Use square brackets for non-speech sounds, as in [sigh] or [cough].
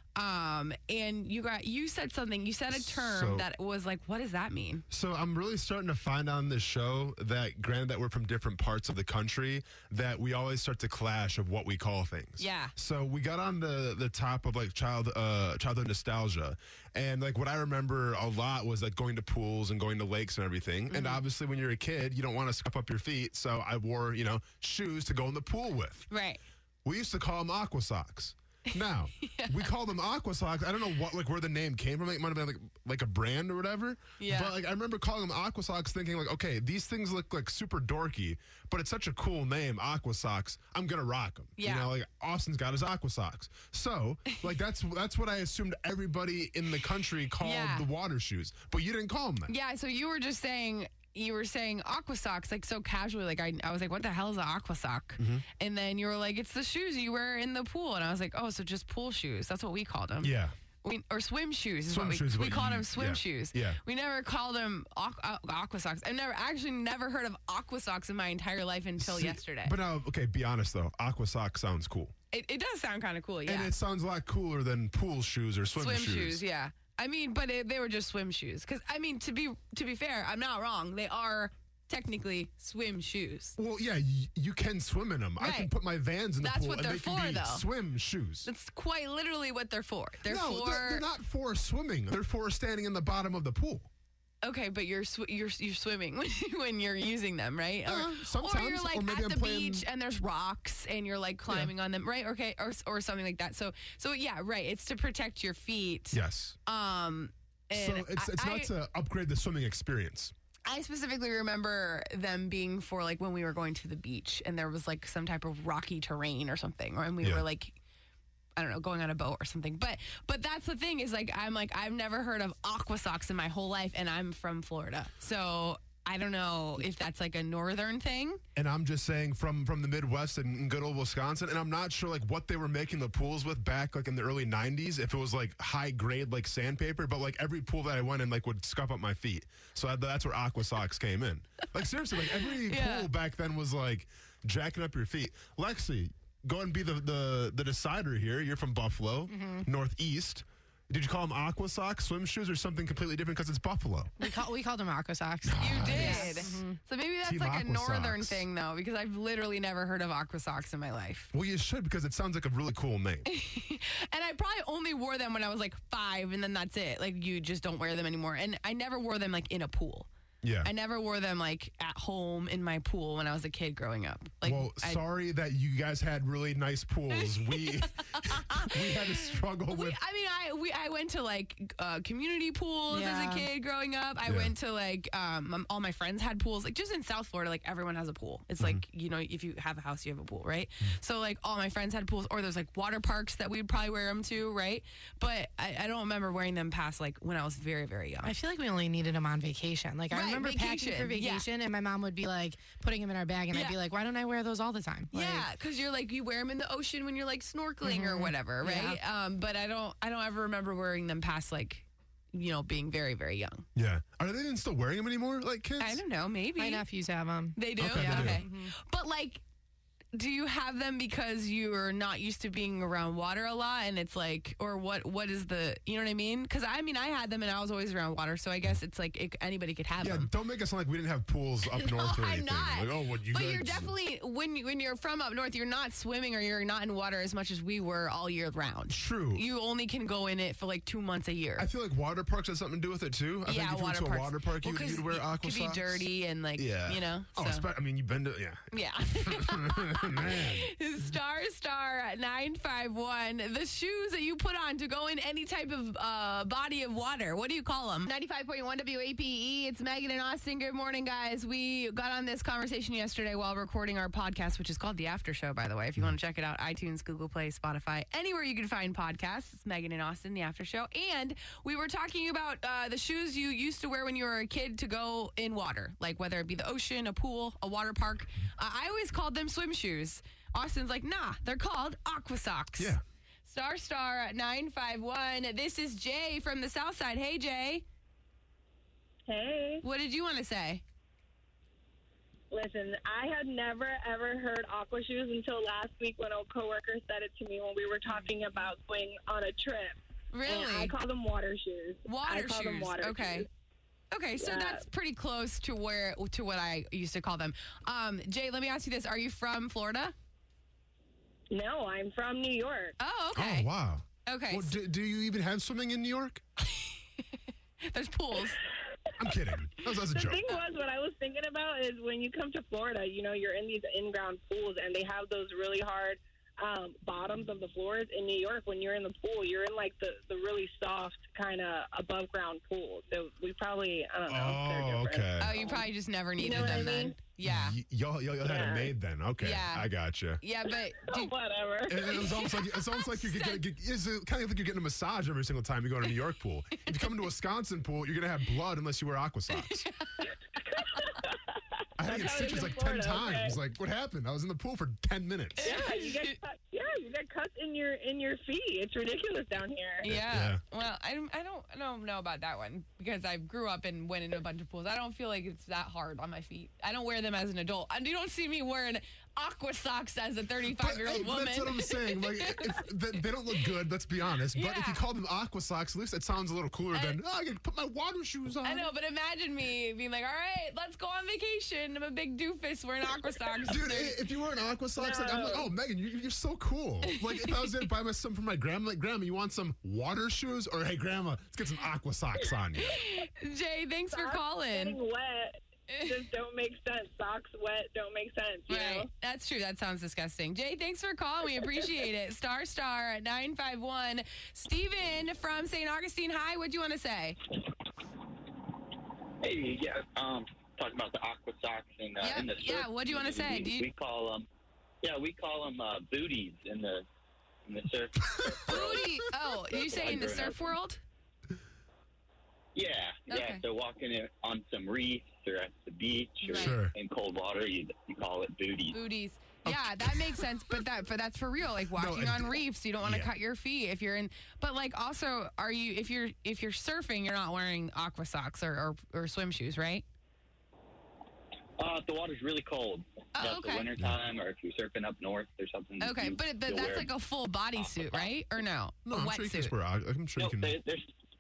Um, and you got you said something. You said a term So- that was like, what does that mean? So I'm really starting to find on this show that, granted that we're from different parts of the country, that we always start to clash of what we call things. Yeah. So we got on the the top of like child uh, childhood nostalgia, and like what I remember a lot was like going to pools and going to lakes and everything. And Mm-hmm. obviously, when you're a kid, you don't want to scuff up your feet, so I wore you know shoes to go in the pool with. Right. We used to call them aqua socks. [laughs] Now we call them aqua socks. I don't know what like where the name came from. It might have been like like a brand or whatever. Yeah. But like I remember calling them aqua socks, thinking like, okay, these things look like super dorky, but it's such a cool name, aqua socks. I'm gonna rock them. Yeah. You know, like Austin's got his aqua socks. So like that's that's what I assumed everybody in the country called Yeah. the water shoes, but you didn't call them that. Yeah. So you were just saying you were saying aqua socks like so casually. Like I, I was like, what the hell is an aqua sock? Mm-hmm. And then you were like, it's the shoes you wear in the pool. And I was like, oh, so just pool shoes. That's what we called them. Yeah. We, or swim shoes is Swim what we, shoes is we what called you- them swim yeah, shoes. yeah. We never called them aqua, aqua socks. I've never actually never heard of aqua socks in my entire life until See, yesterday. But now, okay, be honest though, aqua sock sounds cool. it, it does sound kind of cool. Yeah. And it sounds a lot cooler than pool shoes or swim, swim shoes. yeah. I mean, but it, they were just swim shoes cuz I mean to be to be fair, I'm not wrong. They are technically swim shoes. Well, yeah, y- you can swim in them. I can Right. put my Vans in the That's pool, what and they're they can for, be though. swim shoes. That's quite literally what they're for. They're no, for they're, they're not for swimming. They're for standing in the bottom of the pool. Okay, but you're sw- you're you're swimming [laughs] when you- when you're using them, right? Uh, or you're sometimes, like or maybe at I'm the playing- beach and there's rocks and you're like climbing on them, right? Okay, or or something like that. So so yeah, right. It's to protect your feet. Yes. Um. so And it's it's I, not to upgrade the swimming experience. I specifically remember them being for like when we were going to the beach and there was like some type of rocky terrain or something, or and we Yeah. were like. I don't know, going on a boat or something, but but that's the thing is like I'm like I've never heard of aqua socks in my whole life, and I'm from Florida, so I don't know if that's like a northern thing. And I'm just saying from from the Midwest and in good old Wisconsin, and I'm not sure like what they were making the pools with back like in the early '90s, if it was like high grade like sandpaper, but like every pool that I went in like would scuff up my feet. So I, that's where aqua socks came in. Like seriously, like every [laughs] Yeah. pool back then was like jacking up your feet. Lexi, go and be the the, the decider here. You're from Buffalo, Mm-hmm. Northeast. Did you call them aqua socks, swim shoes, or something completely different? Because it's Buffalo. We call we called them [laughs] aqua Mm-hmm. socks. You did, so maybe that's Team like a aqua northern socks. thing though, because I've literally never heard of aqua socks in my life, Well, you should because it sounds like a really [laughs] cool name. and I probably only wore them when I was like five, and then that's it. Like you just don't wear them anymore, and I never wore them like in a pool. Yeah. I never wore them like at home in my pool when I was a kid growing up. Like, well, I- sorry that you guys had really [laughs] nice pools. We [laughs] we had to struggle we, with. I mean, I we I went to like uh, community pools Yeah. as a kid growing up. I Yeah. went to like um, um, all my friends had pools. Like just in South Florida, like everyone has a pool. It's Mm-hmm. like you know, if you have a house, you have a pool, right? So like all my friends had pools, or there's like water parks that we'd probably wear them to, right? But I, I don't remember wearing them past like when I was very very young. I feel like we only needed them on vacation. Like Right, I remember packing for vacation, yeah. vacation, and my mom would be like putting them in our bag, and Yeah. I'd be like, "Why don't I wear those all the time?" Like, yeah, because you're like Mm-hmm. you wear them in the ocean when you're like snorkeling or whatever, right? Um, but I don't, I don't ever remember wearing them past like, you know, being very, very young. Yeah, are they even still wearing them anymore? Like kids? I don't know, maybe my nephews have them. they do. Okay, they Yeah. do. okay. But like, do you have them because you're not used to being around water a lot, and it's like, or what? What is the, you know what I mean? Because I mean, I had them and I was always around water, so I guess it's like it, anybody could have Yeah, them. don't make us sound like we didn't have pools up [laughs] No, north or I'm anything. not. Like, oh, what you? but guys- you're definitely when you, when you're from up north, you're not swimming or you're not in water as much as we were all year round. True. You only can go in it for like two months a year. I feel like water parks has something to do with it too. I think yeah, if water you went to parks. a water park, Well, you, 'cause you'd wear it aqua could socks. be dirty and like Yeah, [laughs] you know. Oh, so- [laughs] spe- I mean, you've been to yeah. yeah. Man. Star Star 951. The shoes that you put on to go in any type of uh, body of water. What do you call them? 95.1 WAPE. E. It's Megan and Austin. Good morning, guys. We got on this conversation yesterday while recording our podcast, which is called The After Show, by the way. If you want to check it out, iTunes, Google Play, Spotify, anywhere you can find podcasts. It's Megan and Austin, The After Show. And we were talking about uh, the shoes you used to wear when you were a kid to go in water, like whether it be the ocean, a pool, a water park. Uh, I always called them swim shoes. Austin's like, nah, they're called aqua socks. Yeah. Star Star 951. This is Jay from the South Side. Hey, Jay. Hey, What did you want to say? listen, I had never ever heard aqua shoes until last week when a coworker said it to me when we were talking about going on a trip. And Really? I call them water shoes. I water call shoes. them water okay. shoes. Okay, so Yeah. that's pretty close to where to what I used to call them. Um, Jay, let me ask you this: Are you from Florida? No, I'm from New York. Oh, okay. Oh, wow. Okay, Well, do, do you even have swimming in New York? there's pools. I'm kidding. That was, that was a The joke. thing was, what I was thinking about is when you come to Florida, you know, you're in these in-ground pools, and they have those really hard um, bottoms of the floors. In New York, when you're in the pool, you're in like the, the really soft kind of above-ground pool. So we probably, I don't know. they're Oh, different. okay. Oh, you probably just never needed know what them I then. mean? Yeah, Y- y'all, y'all had it Yeah. made then. Okay. Yeah. I gotcha. yeah, but did, [laughs] Whatever. It, it was almost like it's almost like you're getting, get, it's kind of like you're getting a massage every single time you go to a New York pool. If you come into a Wisconsin pool, you're gonna have blood unless you wear [laughs] aqua socks. I had to get That's how it is stitches in like ten Florida, okay. times. Like, what happened? I was in the pool for ten minutes. [laughs] Yeah, you get cut, yeah, you get cuts in your in your feet. It's ridiculous down here. Yeah. Yeah. Well, I, don't- I don't I don't know about that one because I grew up and went into a bunch of pools. I don't feel like it's that hard on my feet. I don't wear them as an adult. And you don't see me wearing aqua socks as a 35 year hey, old woman. That's what I'm [laughs] saying. Like, if, they, they don't look good. Let's be honest. But if Yeah. you call them aqua socks, at least it sounds a little cooler than oh, I can put my water shoes on. I know, but imagine me being like, "All right, let's go on vacation." I'm a big doofus wearing aqua socks. Dude, i- if you weren't aqua socks, like I'm like, oh Megan, you, you're so cool. Like if I was gonna buy my some for my grandma, like grandma, you want some water shoes or hey grandma, let's get some aqua socks on [laughs] you. Jay, thanks for Socks Getting calling. wet just don't make sense. Socks wet don't make sense. You Right. know? That's true. That sounds disgusting. Jay, thanks for calling. We appreciate it. Star Star 951. Steven from St. Augustine High, what'd you want to say? Hey, yeah, um, talking about the aqua socks and uh, Yeah, in the yeah, surf what do you wanna community, say? Do We, you- we call them, yeah, we call them uh, booties in the in the [laughs] surf. surf world. Booty. Oh, you say in the Growing up. surf world? Yeah, yeah. Okay. So walking in, on some reefs or at the beach or Right. Sure. in cold water, you, you call it booties. Booties. Oh. Yeah, that makes sense, but that but that's for real. Like walking it- on reefs, you don't want to yeah. cut your feet if you're in. But like also, are you if you're if you're surfing, you're not wearing aqua socks or or, or swim shoes, right? Uh, if the water's really cold. That's Oh, okay. the winter time, or if you're surfing up north or something. Okay, you- but, but you'll that's wear- like a full body suit, right? Or no? No, a I'm sure you can just wetsuit. wear. aqua- I'm sure no, you can. they, they're